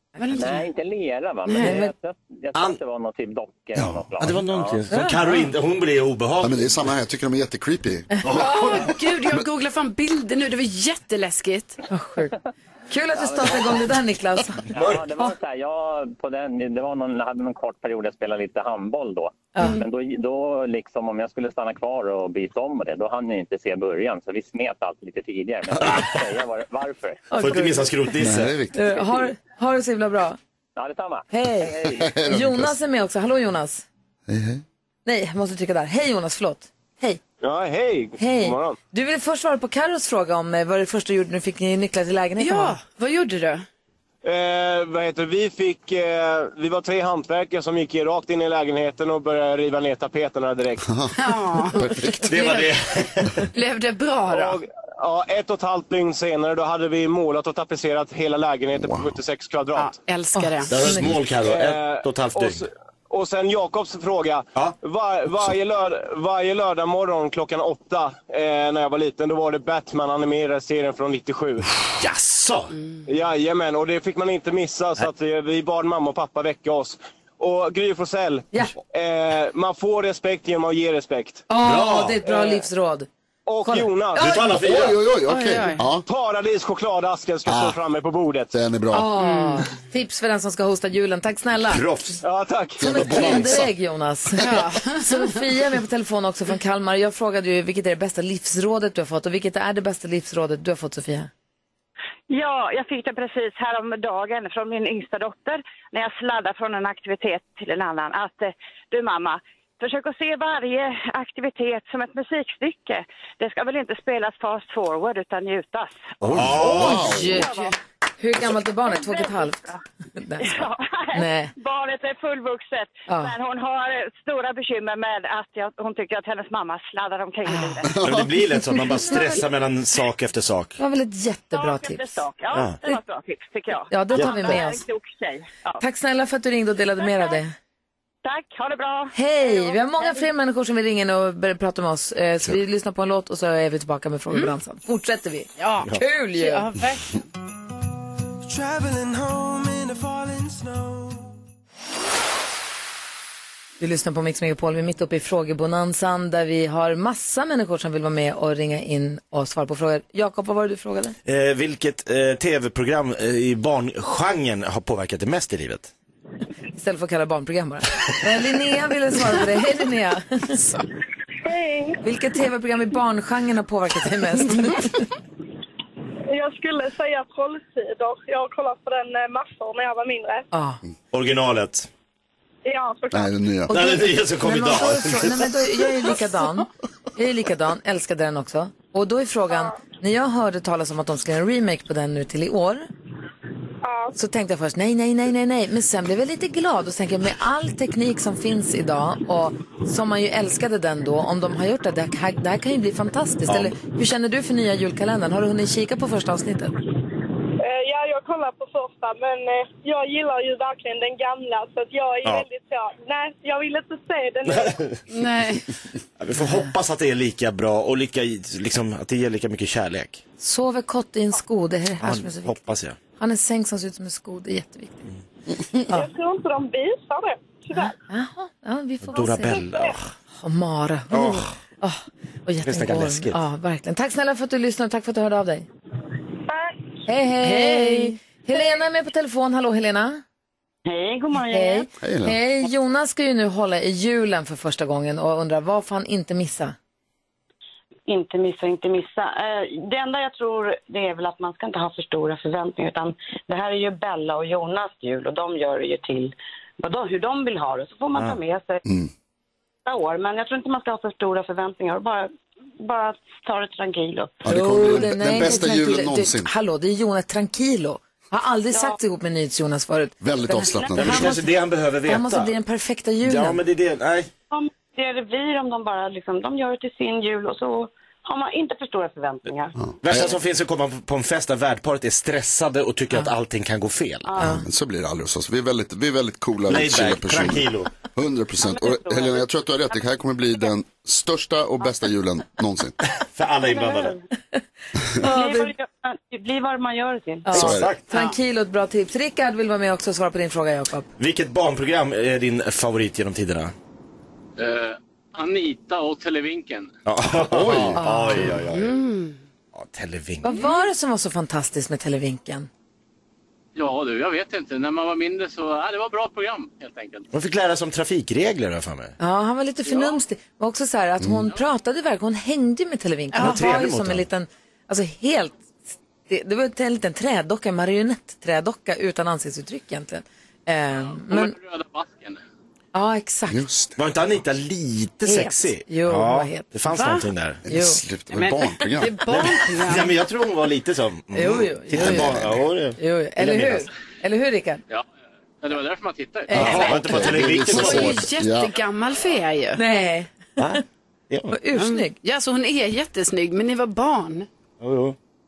Nej, inte lera va? Men Nej, det, men- jag tror- jag tror att det var någon typ docka eller något slag. hon blir obehaglig. Ja, men det är samma här, jag tycker de är jättecreepy. Åh gud, jag googlar fram bilder nu. Det var jätteläskigt. Kul att du startade igång det där Niklas. Ja, det var så här, jag, på den, det var någon, jag hade någon kort period jag spelade lite handboll då. Men då, då liksom, om jag skulle stanna kvar och byta om och det, då hann jag inte se början. Så vi smet allt lite tidigare. Men jag kan inte säga var, varför. Får inte missa skrotnisse. Nej, det är viktigt. Eh, har, har det så himla bra. Ja, detsamma. Hej. Jonas är med också. Hallå Jonas. Hej, hej. Nej, jag måste trycka där. Hej Jonas, förlåt. Hej. Ja, hej. Hej. God morgon. Du ville först svara på Carros fråga om eh, vad det första du gjorde när du fick nycklar till lägenheten Ja, vad gjorde du? Eh, vad heter det? vi, fick, eh, vi var tre hantverkare som gick rakt in i lägenheten och började riva ner tapeterna direkt. Det var det. Blev det bra då? Ja, ett och ett halvt dygn senare då hade vi målat och tapetserat hela lägenheten på 76 kvadrat. älskar det. Det var small, Carro. Ett och ett halvt Eh, dygn. och s- Och sen Jakobs fråga. Var, varje, lör, varje lördag morgon klockan åtta eh, när jag var liten, då var det Batman animerade serien från 97. Jaså? Jajamän, och det fick man inte missa så att eh, vi bad mamma och pappa väcka oss. Och Gry Forssell, eh, man får respekt genom att ge respekt. Ja, det är ett bra Eh, livsråd. Och Kolla. Jonas. Du tar alla fyra. Oj, oj, oj, okej. Ja. Paradis chokladasken ska stå framme på bordet. Den är Ah, Tips för den som ska hosta julen. Tack snälla. Ja, tack. Som ett kinderägg Jonas. Ja. Sofia är med på telefon också från Kalmar. Jag frågade ju vilket är det bästa livsrådet du har fått och vilket är det bästa livsrådet du har fått Sofia? Ja, jag fick det precis häromdagen från min yngsta dotter när jag sladdade från en aktivitet till en annan. Att eh, du mamma, försök att se varje aktivitet som ett musikstycke. Det ska väl inte spelas fast forward utan njutas. Oj! Hur gammalt är barnet? Två och ett halvt? Nej. Nej. Barnet är fullvuxet, Ja. men hon har eh, stora bekymmer med att jag, hon tycker att hennes mamma sladdar omkring i livet. Men det blir lätt så att man bara stressar mellan sak efter sak. Det var väl ett jättebra Sak efter tips. sak. Ja, Ja. det var ett bra tips tycker jag. Ja, det tar vi Anna med är en oss. klok tjej. Ja. Tack snälla för att du ringde och delade med dig av det. Tack, ha det bra. Hej! Vi har många fler människor som vill ringa in och börja prata med oss. Eh, Så vi lyssnar på en låt och så är vi tillbaka med frågor och dansa. Fortsätter vi. Ja. Kul ju! Ja, Du lyssnar på Mix Megapol. Vi är mitt uppe i frågebonanzan där vi har massa människor som vill vara med och ringa in och svara på frågor. Jakob, vad var det du frågade? Eh, vilket eh, tv-program eh, i barngenren har påverkat dig mest i livet? Istället för att kalla barnprogram bara. Eh, Linnea ville svara på det. Hej Linnea! Hej! Vilket tv-program i barngenren har påverkat dig mest? Jag skulle säga Trollsidor. Jag har kollat på den eh, massor när jag var mindre. Ah. Originalet. Ja, såklart. Nej, den nya. Och Nej, då- det är det som kom Nej, men idag. då är frå- Nej, men då, jag är ju likadan. Jag är likadan, älskade den också. Och då är frågan, när jag hörde talas om att de skulle göra en remake på den nu till i år. Så tänkte jag först nej, nej, nej, nej, nej. Men sen blev jag lite glad och så tänker jag med all teknik som finns idag och som man ju älskade den då, om de har gjort det, det här, det här kan ju bli fantastiskt. Ja. Eller hur känner du för nya julkalendern? Har du hunnit kika på första avsnittet? Eh, Ja, jag kollar på första, men eh, jag gillar ju verkligen den gamla. Så att jag är Ja. väldigt så... Nej, jag vill inte se den nu. Nej. Ja, Vi får hoppas att det är lika bra och lika, liksom, att det ger lika mycket kärlek. Sover kott i en sko, det är det här som är så viktigt. Hoppas jag. Han har en säng som ser ut som en sko, det är jätteviktigt. Jag tror inte de visar det, tyvärr. Jaha, ja, vi får Dora väl se. Bella. Och Mara. Mm. Åh. Åh, Och Det är nästan jättegorm. läskigt. Ja, verkligen. Tack snälla för att du lyssnade och tack för att du hörde av dig. Hej, hej. Hej. Helena är med på telefon. Hallå Helena. Hej, god morgon. Hej. Hej, Helena. Hej. Jonas ska ju nu hålla i julen för första gången och undrar vad får han inte missa? Inte missa, inte missa. Eh, Det enda jag tror det är väl att man ska inte ha för stora förväntningar utan det här är ju Bella och Jonas jul och de gör det ju till vad de, hur de vill ha det. Så får man Ja. ta med sig Mm. nästa år. Men jag tror inte man ska ha för stora förväntningar och bara, bara ta det tranquilo. Jo, det- nej, det Oh, är Ah, tranquilo. någonsin. Det, hallå, det är Jonas Tranquilo. Har aldrig satt ihop med NyhetsJonas förut. Väldigt Den här- avslappnad. Nej, men det kanske är det han behöver Det här veta. måste bli den perfekta julen. Ja, men det är det. Nej. Om det är revir, om de bara liksom, de gör det till sin jul och så har man inte för stora förväntningar. Värsta som finns är att komma på en fest där värdparet är stressade och tycker att allting kan gå fel. Ja, men så blir det aldrig hos oss. Vi är väldigt, vi är väldigt coola, Laid väldigt chilla back, tranquilo. personer. 100 procent. Och Helena, jag tror att du har rätt. Det här kommer bli den största och bästa julen någonsin. För alla inblandade. Det blir vad det gör- Det blir vad man gör det till. Ja. Så är det. Tranquilo, ett bra tips. Rickard vill vara med också och svara på din fråga, Jakob. Vilket barnprogram är din favorit genom tiderna? Eh, Anita och Televinken. Ja. Oj. oj, oj, oj. Mm. Ja, Televinken. Vad var det som var så fantastiskt med Televinken? Ja du, jag vet inte. När man var mindre så, ja, det var bra program helt enkelt. De fick lära sig om trafikregler här för mig. Ja, han var lite förnumstig. Det var också så här att hon pratade verkligen, hon hängde med Televinken. Mm. Ja. Hon var ju Trevlig mot som en honom. liten, alltså helt, det, det var en liten trädocka, en marionett-trädocka utan ansiktsuttryck egentligen. Eh, men, Röda basken. ja, exakt. Var inte Anita lite Het. sexig? Jo, hon var ja, het. det fanns Va? någonting där. Men Jo. sluta, det var ett Men- barnprogram. det är barnprogram. Nej, men jag tror hon var lite som... Mm, Jo, jo, jo, titta jo. barn- ja, det- Jo, vill jag eller hur? minnas. Eller hur, Rickard? Ja, ja, det var därför man tittade. Jaha, Exakt. var inte bara Televinken Hon som var ju såg. jättegammal för er ju. Nej. Va? Ja. Vad ursnygg. Ja, så hon är jättesnygg, men ni var barn. Jo, jo.